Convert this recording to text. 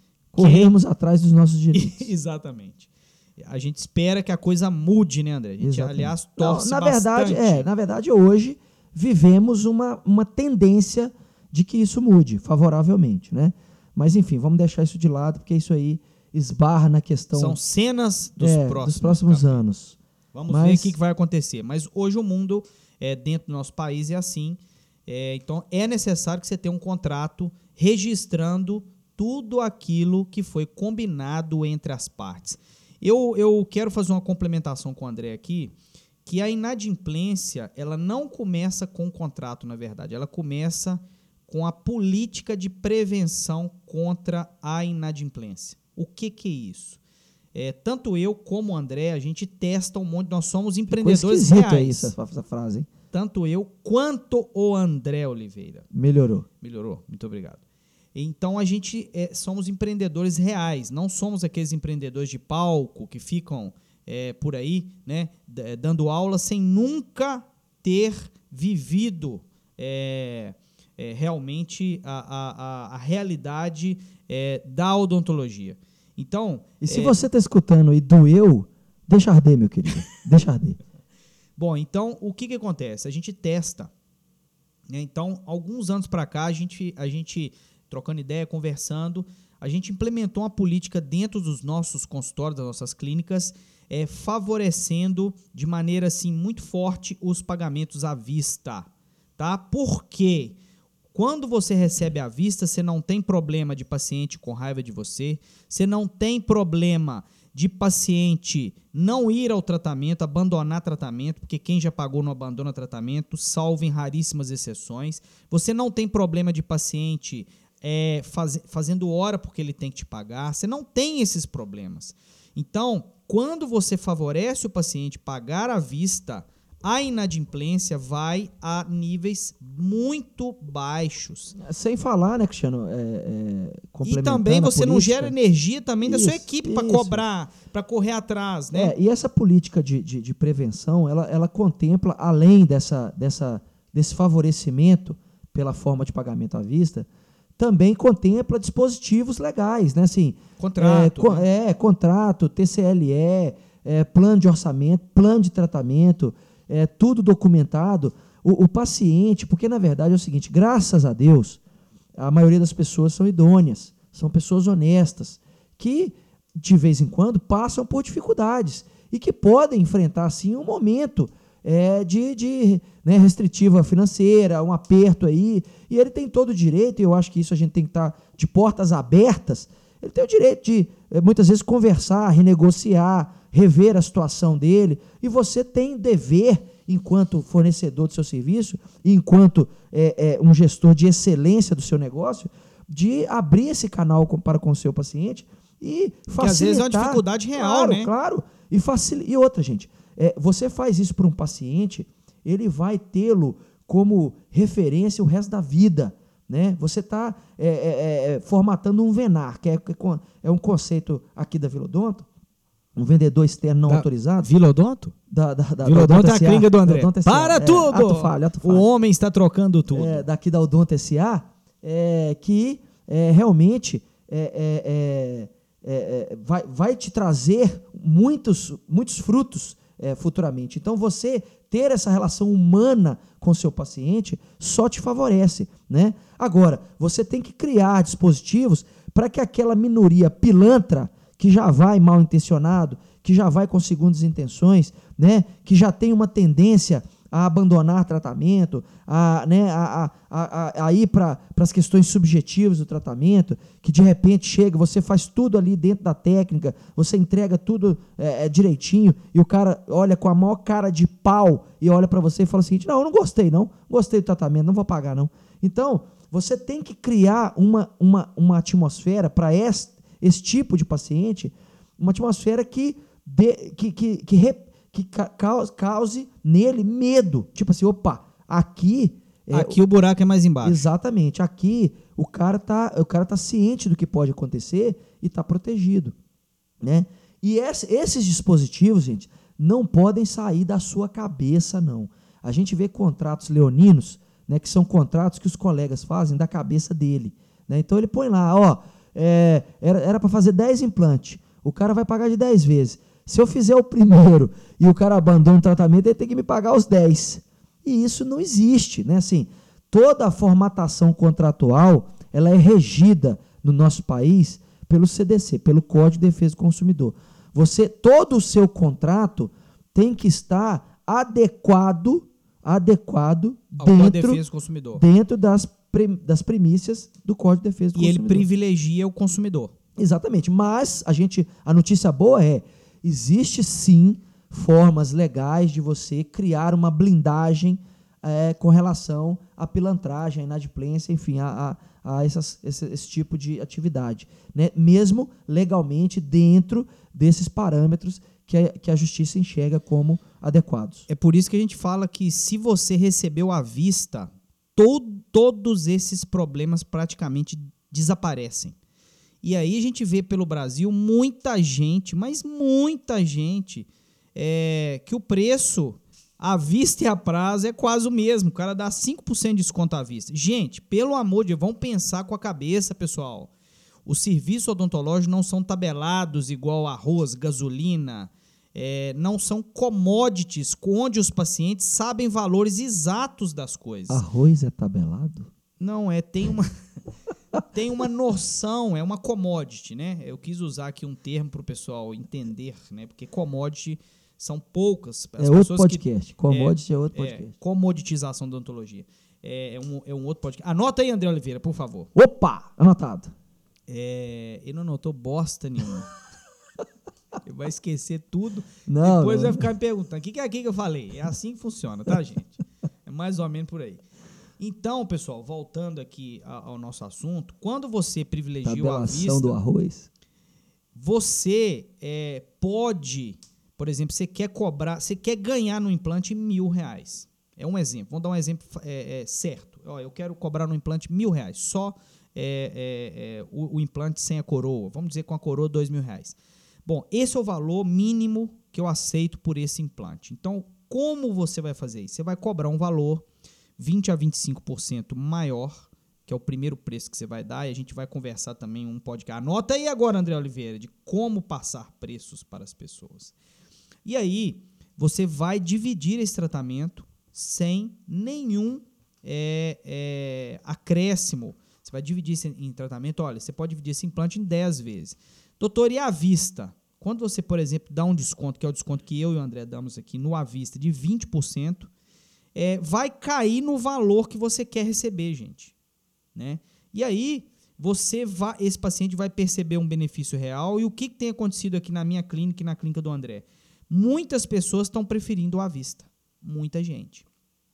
Corrermos quem... atrás dos nossos direitos. Exatamente. A gente espera que a coisa mude, né, André? A gente, Exatamente. aliás, torce Não, na verdade, é, na verdade, hoje vivemos uma, uma tendência de que isso mude favoravelmente, né? Mas enfim, vamos deixar isso de lado, porque isso aí esbarra na questão. São cenas dos é, próximos, dos próximos anos. Vamos Mas... ver o que, que vai acontecer. Mas hoje o mundo, é, dentro do nosso país, é assim. É, então é necessário que você tenha um contrato registrando tudo aquilo que foi combinado entre as partes. Eu, eu quero fazer uma complementação com o André aqui, que a inadimplência ela não começa com o contrato, na verdade, ela começa com a política de prevenção contra a inadimplência. O que, que é isso? É, tanto eu como o André, a gente testa um monte, nós somos empreendedores reais. Aí essa, essa frase, hein? Tanto eu quanto o André Oliveira. Melhorou. Melhorou, muito obrigado. Então a gente é, somos empreendedores reais, não somos aqueles empreendedores de palco que ficam é, por aí, né, dando aula sem nunca ter vivido é, é realmente a, a, a realidade é, da odontologia. Então. E se é, você está escutando e doeu, deixa arder, meu querido. deixa arder. Bom, então o que, que acontece? A gente testa. Né? Então, alguns anos para cá, a gente, a gente trocando ideia, conversando, a gente implementou uma política dentro dos nossos consultórios, das nossas clínicas, é, favorecendo de maneira assim muito forte os pagamentos à vista, tá? Por quê? Quando você recebe à vista, você não tem problema de paciente com raiva de você, você não tem problema de paciente não ir ao tratamento, abandonar tratamento, porque quem já pagou não abandona tratamento, salvo em raríssimas exceções. Você não tem problema de paciente é, faz, fazendo hora porque ele tem que te pagar. Você não tem esses problemas. Então, quando você favorece o paciente pagar à vista, a inadimplência vai a níveis muito baixos. Sem falar, né, Cristiano? É, é, e também você não gera energia também isso, da sua equipe para cobrar, para correr atrás, né? É, e essa política de, de, de, prevenção, ela, ela contempla, além dessa, dessa, desse favorecimento pela forma de pagamento à vista, também contempla dispositivos legais, né? Assim, contrato, é, né? é contrato, TCLE, é, plano de orçamento, plano de tratamento, é, tudo documentado. O, o, paciente, porque na verdade é o seguinte, graças a Deus, a maioria das pessoas são idôneas, são pessoas honestas, que de vez em quando passam por dificuldades e que podem enfrentar sim um momento é, de, de né, restritiva financeira, um aperto aí, e ele tem todo o direito, e eu acho que isso a gente tem que estar de portas abertas, ele tem o direito de, é, muitas vezes, conversar, renegociar, rever a situação dele, e você tem dever, enquanto fornecedor do seu serviço, enquanto é, é, um gestor de excelência do seu negócio, de abrir esse canal com, para com o seu paciente e facilitar. Porque às vezes é uma dificuldade real, claro, né? Claro, e, facil... e outra, gente, é, você faz isso para um paciente, ele vai tê-lo como referência o resto da vida. Né? Você está é, é, é, é, formatando um VENAR, que é, é, um conceito aqui da Vilodonto, um vendedor externo não da autorizado. Vilodonto? Da, da, da, Vilodonto da é a clínica do André. Para é, tudo! Ato falho, ato falho. O homem está trocando tudo. É, daqui da Odonto SA, que realmente vai, vai te trazer muitos, muitos frutos é, futuramente. Então, você ter essa relação humana com seu paciente só te favorece, né? Agora, você tem que criar dispositivos para que aquela minoria pilantra que já vai mal intencionado, que já vai com segundas intenções, né? Que já tem uma tendência a abandonar tratamento, a, né, a, a, a, a ir para as questões subjetivas do tratamento, que de repente chega, você faz tudo ali dentro da técnica, você entrega tudo é, é, direitinho, e o cara olha com a maior cara de pau e olha para você e fala o seguinte: não, eu não gostei, não, gostei do tratamento, não vou pagar, não. Então, você tem que criar uma, uma, uma atmosfera para esse, esse tipo de paciente, uma atmosfera que, de, que, que, que, que cause nele medo. Tipo assim, opa, aqui. É, aqui o buraco é mais embaixo. Exatamente. Aqui o cara tá, o cara tá ciente do que pode acontecer e está protegido, né? E esse, esses dispositivos, gente, não podem sair da sua cabeça, não. A gente vê contratos leoninos, né, que são contratos que os colegas fazem da cabeça dele. Né? Então ele põe lá, ó, é, era para fazer 10 implantes, o cara vai pagar de 10 vezes. Se eu fizer o primeiro e o cara abandona o tratamento, ele tem que me pagar os 10. E isso não existe, né? Assim, toda a formatação contratual, ela é regida no nosso país pelo CDC, pelo Código de Defesa do Consumidor. Você, todo o seu contrato tem que estar adequado, adequado dentro, dentro das, das premissas do Código de Defesa do e Consumidor. E ele privilegia o consumidor. Exatamente. Mas a gente, a notícia boa é existe sim formas legais de você criar uma blindagem é, com relação à pilantragem, à inadimplência, enfim, a, a, a essas, esse, esse, tipo de atividade. Né? Mesmo legalmente dentro desses parâmetros que a, que a justiça enxerga como adequados. É por isso que a gente fala que se você recebeu à vista, to, todos esses problemas praticamente desaparecem. E aí a gente vê pelo Brasil muita gente, mas muita gente, é, que o preço à vista e a prazo é quase o mesmo. O cara dá 5% de desconto à vista. Gente, pelo amor de Deus, vamos pensar com a cabeça, pessoal. Os serviços odontológicos não são tabelados igual arroz, gasolina, é, não são commodities onde os pacientes sabem valores exatos das coisas. Arroz é tabelado? Não, é, tem uma. tem uma noção, é uma commodity, né? Eu quis usar aqui um termo para o pessoal entender, né? Porque commodity são poucas. As é outro podcast. Que, commodity é, é outro podcast. É, comoditização da odontologia. É, é, um, é um outro podcast. Anota aí, André Oliveira, por favor. Opa! Anotado. É, ele não anotou bosta nenhuma. vai esquecer tudo. Não, Depois não, vai ficar me perguntando: o que, que é aqui que eu falei? É assim que funciona, tá, gente? É mais ou menos por aí. Então, pessoal, voltando aqui ao nosso assunto, quando você privilegia a vista, do arroz, você é, pode, por exemplo, você quer cobrar, você quer ganhar no implante mil reais. É um exemplo. Vamos dar um exemplo é, é, certo. Ó, eu quero cobrar no implante mil reais, só é, é, é, o, o, implante sem a coroa. Vamos dizer com a coroa dois mil reais. Bom, esse é o valor mínimo que eu aceito por esse implante. Então, como você vai fazer isso? Você vai cobrar um valor 20 a 25% maior, que é o primeiro preço que você vai dar, e a gente vai conversar também um podcast. Anota aí agora, André Oliveira, de como passar preços para as pessoas. E aí, você vai dividir esse tratamento sem nenhum é, é, acréscimo. Você vai dividir em tratamento, olha, você pode dividir esse implante em 10 vezes. Doutor, e à vista? Quando você, por exemplo, dá um desconto, que é o desconto que eu e o André damos aqui no à vista de 20%, é, vai cair no valor que você quer receber, gente. Né? E aí, você vai, esse paciente vai perceber um benefício real. E o que, que tem acontecido aqui na minha clínica e na clínica do André? Muitas pessoas estão preferindo à vista. Muita gente.